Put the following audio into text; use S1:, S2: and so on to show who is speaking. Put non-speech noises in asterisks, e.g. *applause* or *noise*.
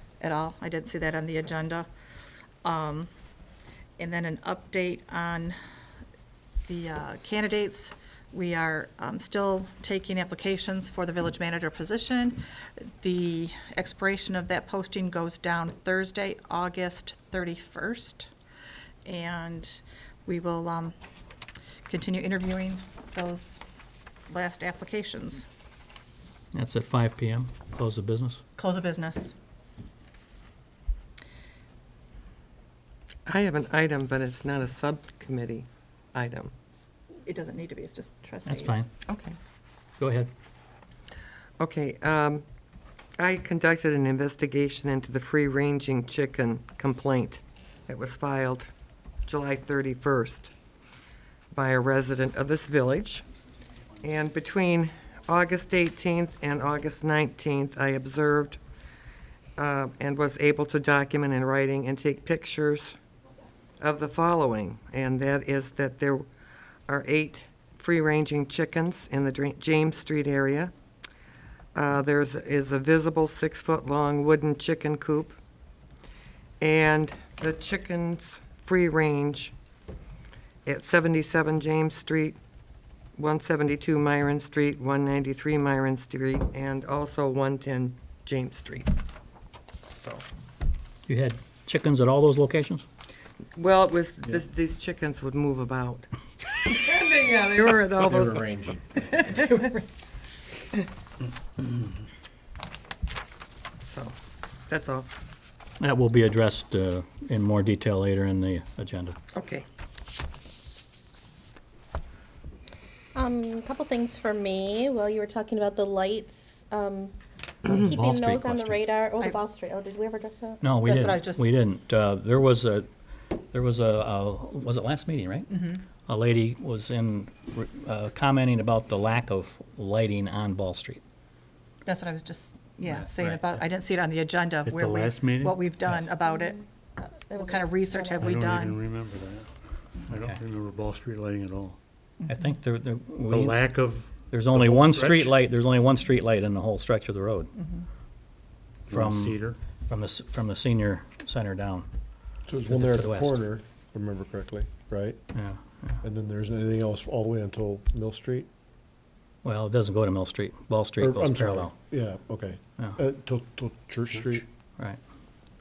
S1: at all. I didn't see that on the agenda. Um, And then an update on the uh, candidates. We are um, still taking applications for the village manager position. The expiration of that posting goes down Thursday, August 31st. And we will um, continue interviewing those last applications.
S2: That's at 5 PM, close the business.
S1: Close of business.
S3: I have an item, but it's not a subcommittee item.
S1: It doesn't need to be, it's just trustees.
S2: That's fine.
S3: Okay.
S2: Go ahead.
S3: Okay, um, I conducted an investigation into the free-ranging chicken complaint that was filed July 31st by a resident of this village. And between August 18th and August 19th, I observed uh, and was able to document in writing and take pictures of the following, and that is that there are eight free-ranging chickens in the Dra- James Street area. Uh, There's, is a visible six-foot-long wooden chicken coop. And the chickens free-range at 77 James Street, 172 Myron Street, 193 Myron Street, and also 110 James Street. So,
S2: You had chickens at all those locations?
S3: well, it was, this- these chickens would move about. Yeah, they were at all
S4: They
S3: those *laughs*
S4: were ranging.
S3: So, that's all.
S2: That will be addressed uh, in more detail later in the agenda.
S3: Okay.
S5: Um, a couple things for me. Well, you were talking about the lights,
S2: *clears throat*
S5: um,
S2: Ball
S5: keeping
S2: Street
S5: those on the
S2: question.
S5: radar. Oh, the
S1: I-
S5: Ball Street. Oh, did we ever address that?
S2: No, we
S1: That's
S2: didn't.
S1: what I just-
S2: We didn't. Uh, There was a, there was a, uh, was it last meeting, right? Mm-hmm. A lady was in, uh, commenting about the lack of lighting on Ball Street.
S1: That's what I was just, yeah,
S2: Right,
S1: saying
S2: right.
S1: about, I didn't see it on the agenda.
S6: At
S1: where
S6: the
S1: we-
S6: last meeting?
S1: What we've done about it.
S5: That
S1: What
S5: was
S1: kind of
S5: a-
S1: research have we
S6: I don't even
S1: done?
S6: remember that. I don't
S2: Okay.
S6: remember Ball Street lighting at all.
S2: I
S1: Mm-hmm.
S2: think there, there,
S6: The
S2: we-
S6: lack of,
S2: there's only one street
S6: stretch?
S2: light, there's only one street light in the whole stretch of the road.
S1: Mm-hmm.
S6: from
S2: From-
S6: Cedar.
S2: From the, s- from the senior center down.
S7: So there's
S2: to
S7: one
S2: the
S7: there at the
S2: west.
S7: corner, if I remember correctly, right?
S2: Yeah.
S7: And then there's anything else all the way until Mill Street?
S2: Well, it doesn't go to Mill Street. Ball Street
S7: Or,
S2: goes
S7: I'm sorry,
S2: parallel.
S7: yeah, okay.
S2: Yeah.
S7: Uh, till, till Church Street?
S2: Right.